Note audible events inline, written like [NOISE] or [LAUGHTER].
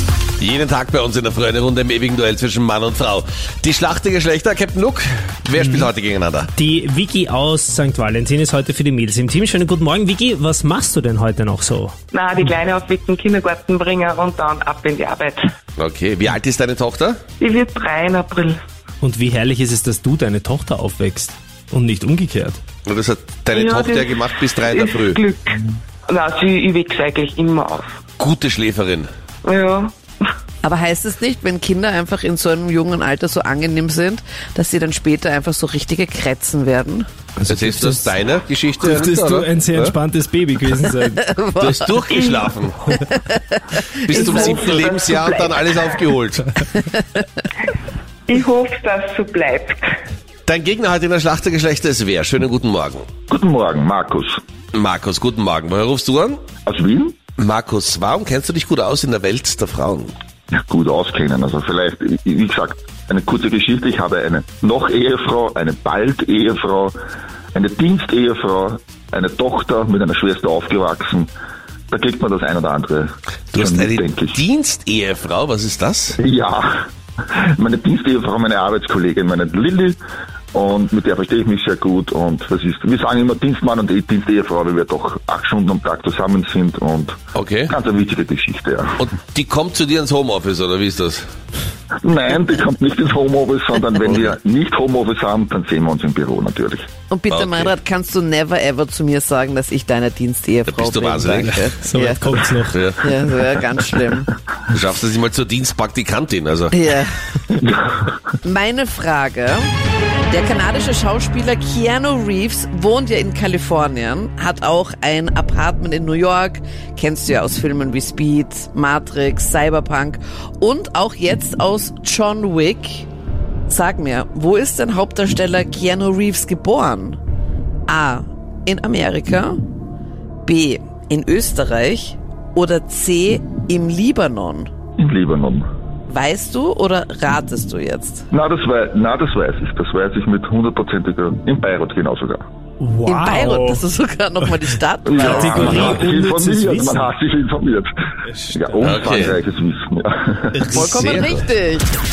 Jeden Tag bei uns in der Freunde-Runde im ewigen Duell zwischen Mann und Frau. Die Schlacht der Geschlechter, Captain Luke, wer spielt heute gegeneinander? Die Vicky aus St. Valentin ist heute für die Mädels im Team. Schönen guten Morgen, Vicky. Was machst du denn heute noch so? Na, die Kleine auf Weg zum Kindergarten bringen und dann ab in die Arbeit. Okay, wie alt ist deine Tochter? Die wird drei im April. Und wie herrlich ist es, dass du deine Tochter aufwächst und nicht umgekehrt? Und Das hat deine Ja, Tochter das gemacht bis drei in der ist Früh. Glück. Na, sie ich wächst eigentlich immer auf. Gute Schläferin. Ja. Aber heißt es nicht, wenn Kinder einfach in so einem jungen Alter so angenehm sind, dass sie dann später einfach so richtige Kretzen werden? Also Jetzt ist das deine Geschichte. Dürftest du ne? oder? ein sehr Ja? entspanntes Baby [LAUGHS] gewesen sein. Du hast durchgeschlafen. [LAUGHS] bis zum hoffe, siebten dass es so Lebensjahr und dann alles aufgeholt. Ich hoffe, dass es so bleibt. Dein Gegner heute in der Schlacht der Geschlechter ist wer? Schönen guten Morgen. Guten Morgen, Markus. Markus, guten Morgen. Woher rufst du an? Aus Wien? Markus, warum kennst du dich gut aus in der Welt der Frauen? Ja, gut auskennen. Also vielleicht, wie gesagt, eine kurze Geschichte. Ich habe eine noch Ehefrau, eine bald Ehefrau, eine Dienstehefrau, eine Tochter mit einer Schwester aufgewachsen. Da kriegt man das ein oder andere. Du hast schon eine mit, denke ich. Dienstehefrau, was ist das? Ja, meine Dienstehefrau, meine Arbeitskollegin, meine Lilly. Und mit der verstehe ich mich sehr gut. Und das ist, wir sagen immer Dienstmann und Dienstehefrau, weil wir doch acht Stunden am Tag zusammen sind. Und Okay. ganz eine wichtige Geschichte, ja. Und die kommt zu dir ins Homeoffice, oder wie ist das? Nein, die kommt nicht ins Homeoffice, sondern wenn wir nicht Homeoffice haben, dann sehen wir uns im Büro natürlich. Und bitte, Ah, Okay. Meinrad, kannst du never ever zu mir sagen, dass ich deiner Dienstehefrau Bist du bin? wahnsinnig? [LAUGHS] Danke. So ja. weit kommt's noch. Ja. ja, das wäre ganz schlimm. Du schaffst es nicht mal zur Dienstpraktikantin, also. Ja. [LAUGHS] Meine Frage. Der kanadische Schauspieler Keanu Reeves wohnt ja in Kalifornien, hat auch ein Apartment in New York, kennst du ja aus Filmen wie Speed, Matrix, Cyberpunk und auch jetzt aus John Wick. Sag mir, wo ist denn Hauptdarsteller Keanu Reeves geboren? A. In Amerika, B. In Österreich oder C. Im Libanon? Im Libanon. Weißt du oder ratest du jetzt? Na, das, wei na, das weiß ich. Das weiß ich mit hundertprozentiger. Im Beirut genau sogar. Wow. In Bayreuth, das ist sogar nochmal [LAUGHS] die Stadt. Kategorie man hat sich unnützes informiert. Wissen. Man hat sich informiert. Ja, umfangreiches Wissen. Ja. [LAUGHS] Vollkommen Sehr gut. richtig.